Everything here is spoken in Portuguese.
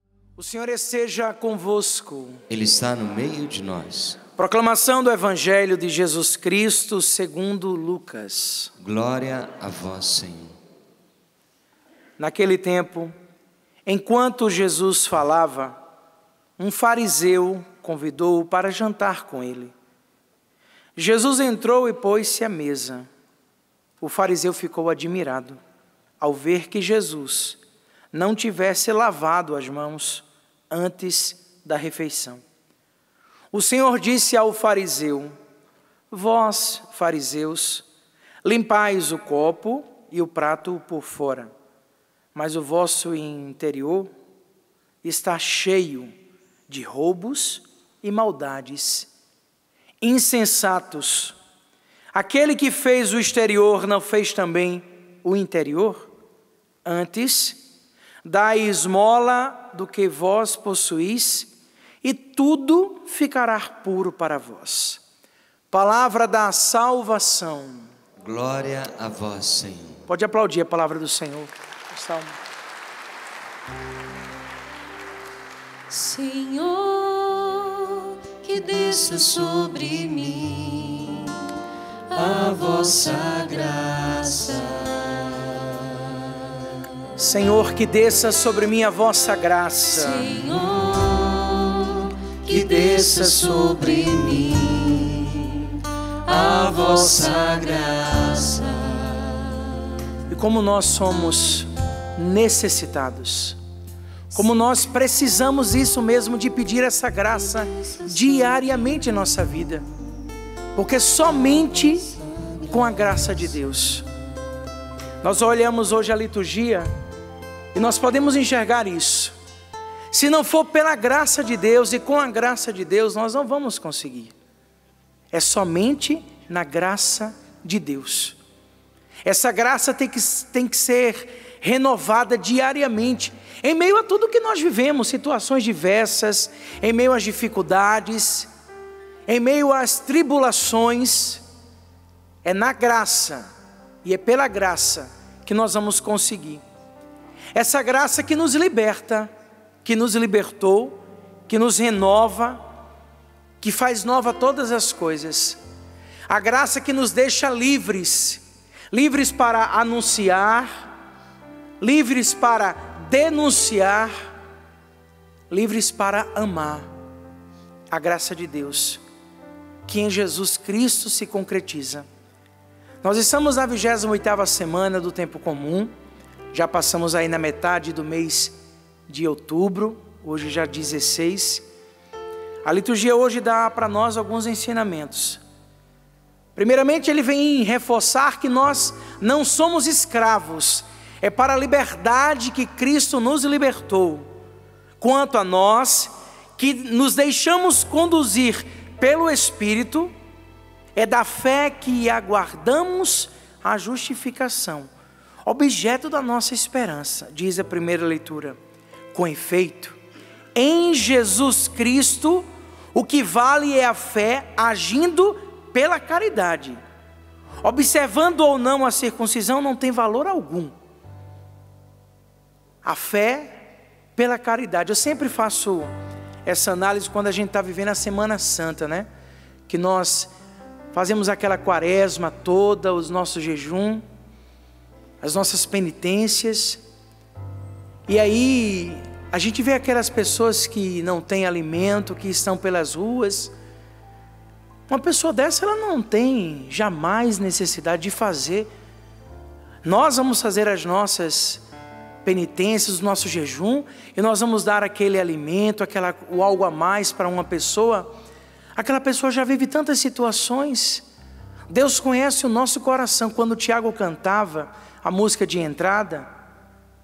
O Senhor esteja convosco. Ele está no meio de nós. Proclamação do Evangelho de Jesus Cristo segundo Lucas. Glória a vós, Senhor. Naquele tempo, enquanto Jesus falava, um fariseu convidou-o para jantar com ele. Jesus entrou e pôs-se à mesa. O fariseu ficou admirado ao ver que Jesus não tivesse lavado as mãos antes da refeição. O Senhor disse ao fariseu: Vós, fariseus, limpais o copo e o prato por fora, mas o vosso interior está cheio de roubos e maldades. Insensatos, aquele que fez o exterior não fez também o interior? Antes, dai esmola do que vós possuís e tudo ficará puro para vós. Palavra da salvação. Glória a vós, Senhor. Pode aplaudir a palavra do Senhor. Salmo. Senhor, que desça sobre mim a vossa graça. Senhor, que desça sobre mim a vossa graça. Senhor, que desça sobre mim a vossa graça. E como nós somos necessitados, como nós precisamos isso mesmo de pedir essa graça diariamente em nossa vida, porque somente com a graça de Deus. Nós olhamos hoje a liturgia e nós podemos enxergar isso. Se não for pela graça de Deus e com a graça de Deus, nós não vamos conseguir. É somente na graça de Deus. Essa graça tem que, tem que ser renovada diariamente, em meio a tudo que nós vivemos, situações diversas, em meio às dificuldades, em meio às tribulações. É na graça e é pela graça que nós vamos conseguir. Essa graça que nos liberta que nos libertou, que nos renova, que faz nova todas as coisas. A graça que nos deixa livres, livres para anunciar, livres para denunciar, livres para amar. A graça de Deus, que em Jesus Cristo se concretiza. Nós estamos na 28ª semana do tempo comum. Já passamos aí na metade do mês de outubro, hoje já 16. A liturgia hoje dá para nós alguns ensinamentos. Primeiramente, ele vem reforçar que nós não somos escravos, é para a liberdade que Cristo nos libertou. Quanto a nós, que nos deixamos conduzir pelo Espírito, é da fé que aguardamos a justificação, objeto da nossa esperança, diz a primeira leitura. Com efeito, em Jesus Cristo, o que vale é a fé agindo pela caridade. Observando ou não a circuncisão não tem valor algum. A fé pela caridade. Eu sempre faço essa análise quando a gente está vivendo a Semana Santa, né? Que nós fazemos aquela quaresma toda, os nossos jejum, as nossas penitências. E aí a gente vê aquelas pessoas que não têm alimento, que estão pelas ruas. Uma pessoa dessa ela não tem jamais necessidade de fazer. Nós vamos fazer as nossas penitências, o nosso jejum, e nós vamos dar aquele alimento, aquela, o algo a mais para uma pessoa. Aquela pessoa já vive tantas situações. Deus conhece o nosso coração. Quando o Tiago cantava a música de entrada,